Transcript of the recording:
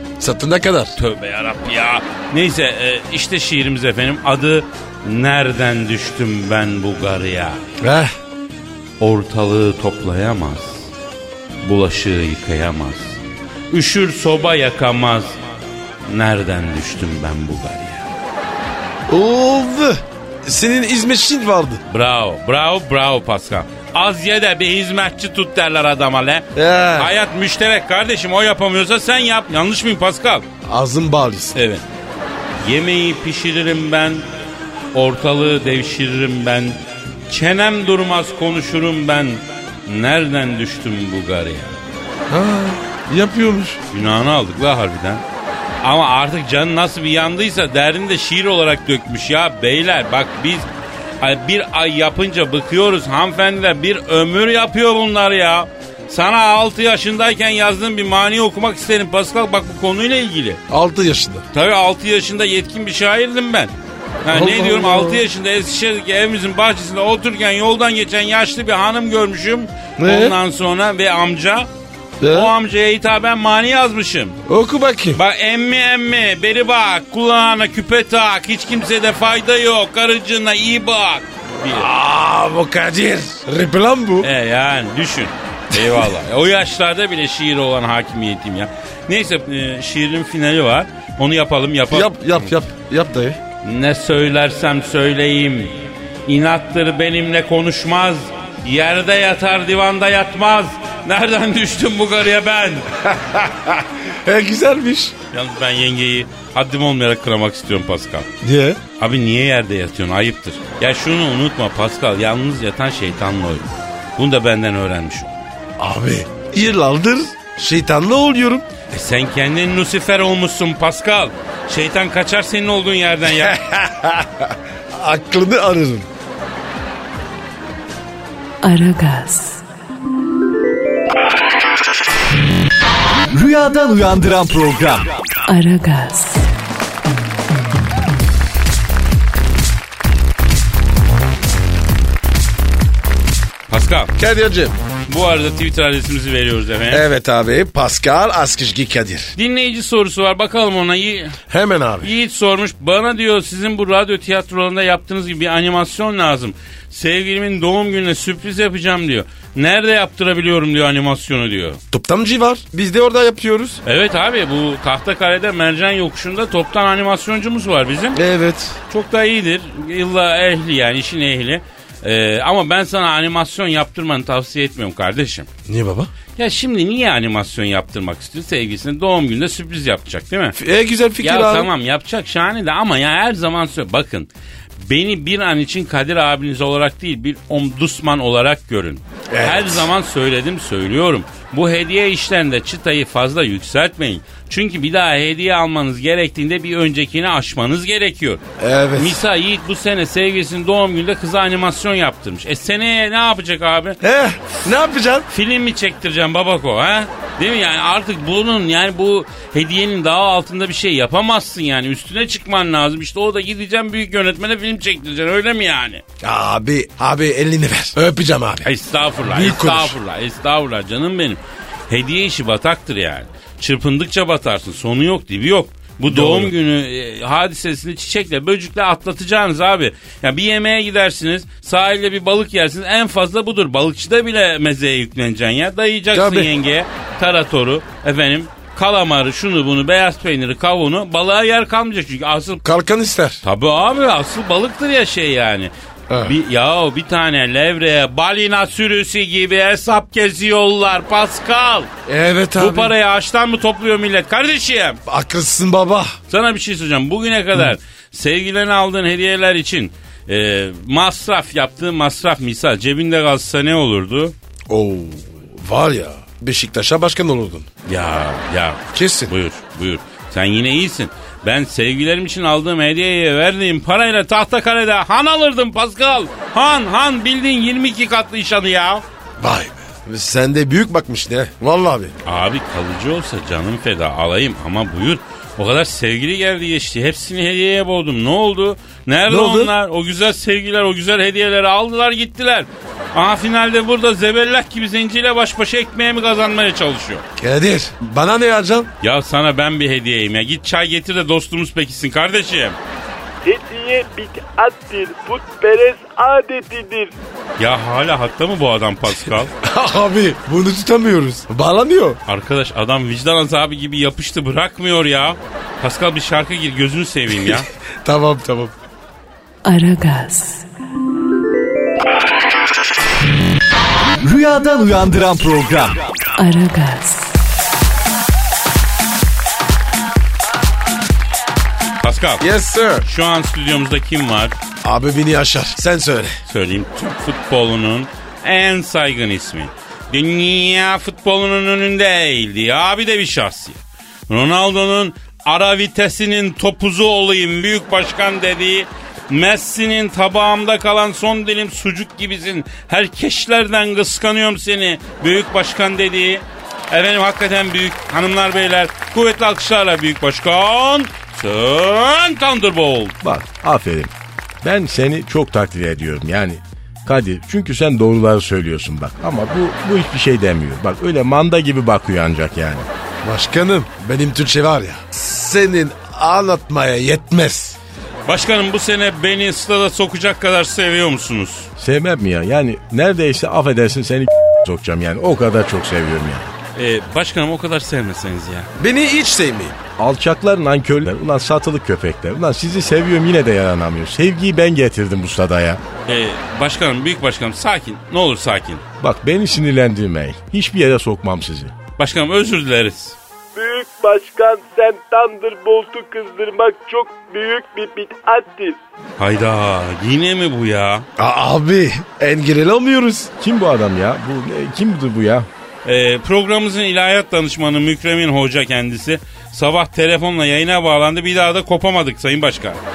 Satına kadar. Tövbe yarabbi ya. Neyse e, işte şiirimiz efendim. Adı Nereden Düştüm Ben Bu Garıya. Heh. Ortalığı toplayamaz. Bulaşığı yıkayamaz. Üşür soba yakamaz. Nereden düştüm ben bu garıya? Ov. Senin hizmetçin vardı. Bravo, bravo, bravo Pascal. Az ye de bir hizmetçi tut derler adama le. He. Hayat müşterek kardeşim o yapamıyorsa sen yap. Yanlış mıyım Pascal? Ağzın bağlısın. Evet. Yemeği pişiririm ben, ortalığı devşiririm ben, çenem durmaz konuşurum ben. Nereden düştüm bu garıya? Ha, yapıyormuş. Günahını aldık la harbiden. Ama artık canı nasıl bir yandıysa derdini de şiir olarak dökmüş ya beyler. Bak biz ay, bir ay yapınca bıkıyoruz hanımefendiler bir ömür yapıyor bunlar ya. Sana 6 yaşındayken yazdığım bir mani okumak isterim Pascal bak bu konuyla ilgili. 6 yaşında. Tabii 6 yaşında yetkin bir şairdim ben. Ha, Allah ne diyorum Allah. 6 yaşında Eskişehir'deki evimizin bahçesinde otururken yoldan geçen yaşlı bir hanım görmüşüm. Ne? Ondan sonra ve amca. Ne? O amcaya hitaben mani yazmışım. Oku bakayım. Bak emmi emmi beri bak kulağına küpe tak hiç kimsede fayda yok karıcığına iyi bak. diye. Aa bu Kadir. Replan bu. E yani düşün. Eyvallah. E, o yaşlarda bile şiir olan hakimiyetim ya. Neyse e, şiirin finali var. Onu yapalım yapalım. Yap yap yap. Yap dayı. Ne söylersem söyleyeyim. İnattır benimle konuşmaz. Yerde yatar divanda yatmaz. Nereden düştüm bu garıya ben? E, güzelmiş. Yalnız ben yengeyi haddim olmayarak kıramak istiyorum Pascal. Niye? Abi niye yerde yatıyorsun ayıptır. Ya şunu unutma Pascal yalnız yatan şeytanla oyun. Bunu da benden öğrenmiş ol. Abi yıllardır şeytanla oluyorum. E sen kendin Lucifer olmuşsun Pascal. Şeytan kaçar senin olduğun yerden ya. aklını ararım. Aragaz, Rüyadan uyandıran program. Aragaz, Pascal Kadir'cim. bu arada Twitter adresimizi veriyoruz efendim. Evet abi Pascal Askışki Kadir. Dinleyici sorusu var bakalım ona. Yi- Hemen abi. Yiğit sormuş bana diyor sizin bu radyo tiyatrolarında yaptığınız gibi bir animasyon lazım. Sevgilimin doğum gününe sürpriz yapacağım diyor. Nerede yaptırabiliyorum diyor animasyonu diyor. Toptamcı var. Biz de orada yapıyoruz. Evet abi bu Tahtakale'de Mercan Yokuşu'nda toptan animasyoncumuz var bizim. Evet. Çok da iyidir. Yılla ehli yani işin ehli. Ee, ama ben sana animasyon yaptırmanı tavsiye etmiyorum kardeşim. Niye baba? Ya şimdi niye animasyon yaptırmak istiyor? Sevgilisine doğum gününde sürpriz yapacak değil mi? E güzel fikir ya abi. tamam yapacak şahane de ama ya her zaman söyle. Bakın beni bir an için Kadir abiniz olarak değil bir omdusman olarak görün. Evet. Her zaman söyledim söylüyorum. Bu hediye işlerinde çıtayı fazla yükseltmeyin. Çünkü bir daha hediye almanız gerektiğinde bir öncekini aşmanız gerekiyor. Evet. Misa Yiğit bu sene sevgilisinin doğum gününde kıza animasyon yaptırmış. E seneye ne yapacak abi? Eh, ne yapacaksın? Film mi çektireceğim babako ha? Değil mi yani artık bunun yani bu hediyenin daha altında bir şey yapamazsın yani üstüne çıkman lazım. İşte o da gideceğim büyük yönetmene film çektireceksin öyle mi yani? Abi, abi elini ver. Öpeceğim abi. Estağfurullah Büyük konuş. estağfurullah estağfurullah canım benim. Hediye işi bataktır yani. Çırpındıkça batarsın sonu yok dibi yok. Bu doğum günü e, hadisesini çiçekle böcükle atlatacaksınız abi. Ya bir yemeğe gidersiniz sahilde bir balık yersiniz en fazla budur. Balıkçıda bile mezeye yükleneceksin ya dayayacaksın Tabii. yengeye taratoru efendim kalamarı şunu bunu beyaz peyniri kavunu balığa yer kalmayacak çünkü asıl Kalkan ister. Tabii abi asıl balıktır ya şey yani. Evet. Bir, ya bir tane levreye balina sürüsü gibi hesap geziyorlar Pascal. Evet Bu parayı ağaçtan mı topluyor millet kardeşim? Haklısın baba. Sana bir şey söyleyeceğim. Bugüne kadar sevgilerine aldığın hediyeler için e, masraf yaptığın masraf misal cebinde kalsa ne olurdu? Oo, var ya Beşiktaş'a başkan olurdun. Ya ya Kesin. buyur buyur sen yine iyisin. Ben sevgilerim için aldığım hediyeye verdiğim parayla Tahtakale'de han alırdım Pascal. Han han bildiğin 22 katlı iş hanı ya. Vay be. Sen de büyük bakmış ne? Vallahi abi. Abi kalıcı olsa canım feda alayım ama buyur. O kadar sevgili geldi geçti. Hepsini hediyeye boğdum. Ne oldu? Nerede Ne oldu? onlar? O güzel sevgiler, o güzel hediyeleri aldılar gittiler. Aha finalde burada zebellak gibi zenciyle baş başa ekmeğe mi kazanmaya çalışıyor? Kadir bana ne yazacaksın? Ya sana ben bir hediyeyim ya. Git çay getir de dostumuz pekişsin kardeşim. Hediye bid'attir, putperest adetidir. Ya hala hatta mı bu adam Pascal? abi bunu tutamıyoruz. Bağlamıyor. Arkadaş adam vicdan azabı gibi yapıştı bırakmıyor ya. Pascal bir şarkı gir gözünü seveyim ya. Tamam tamam. Aragaz, Rüyadan uyandıran program. Aragaz, Pascal Yes sir. şu an stüdyomuzda kim var? Abi beni yaşar. Sen söyle. Söyleyeyim Türk futbolunun en saygın ismi. Dünya futbolunun önünde eğildi. Abi de bir şahsiyet. Ronaldo'nun ara vitesinin topuzu olayım büyük başkan dediği Messi'nin tabağımda kalan son dilim sucuk gibisin. Herkeşlerden kıskanıyorum seni. Büyük başkan dediği. Efendim hakikaten büyük hanımlar beyler. Kuvvetli alkışlarla büyük başkan. Sen Thunderbolt. Bak aferin. Ben seni çok takdir ediyorum yani. Kadir çünkü sen doğruları söylüyorsun bak. Ama bu, bu hiçbir şey demiyor. Bak öyle manda gibi bakıyor ancak yani. Başkanım benim Türkçe var ya. Senin anlatmaya yetmez. Başkanım bu sene beni stada sokacak kadar seviyor musunuz? Sevmem mi ya? Yani neredeyse affedersin seni sokacağım yani. O kadar çok seviyorum yani. Ee, başkanım o kadar sevmeseniz ya. Beni hiç sevmeyin. Alçaklar nankörler. Ulan satılık köpekler. Ulan sizi seviyorum yine de yaranamıyor. Sevgiyi ben getirdim bu sadaya. Ee, başkanım büyük başkanım sakin ne olur sakin. Bak beni sinirlendirmeyin. Hiçbir yere sokmam sizi. Başkanım özür dileriz. Büyük başkan sen Thunderbolt'u kızdırmak çok büyük bir bid'attir. Hayda yine mi bu ya? Aa, abi engel olamıyoruz. Kim bu adam ya? Bu ne- kimdi bu ya? Ee, Ee, programımızın ilahiyat danışmanı Mükremin Hoca kendisi sabah telefonla yayına bağlandı bir daha da kopamadık Sayın Başkan.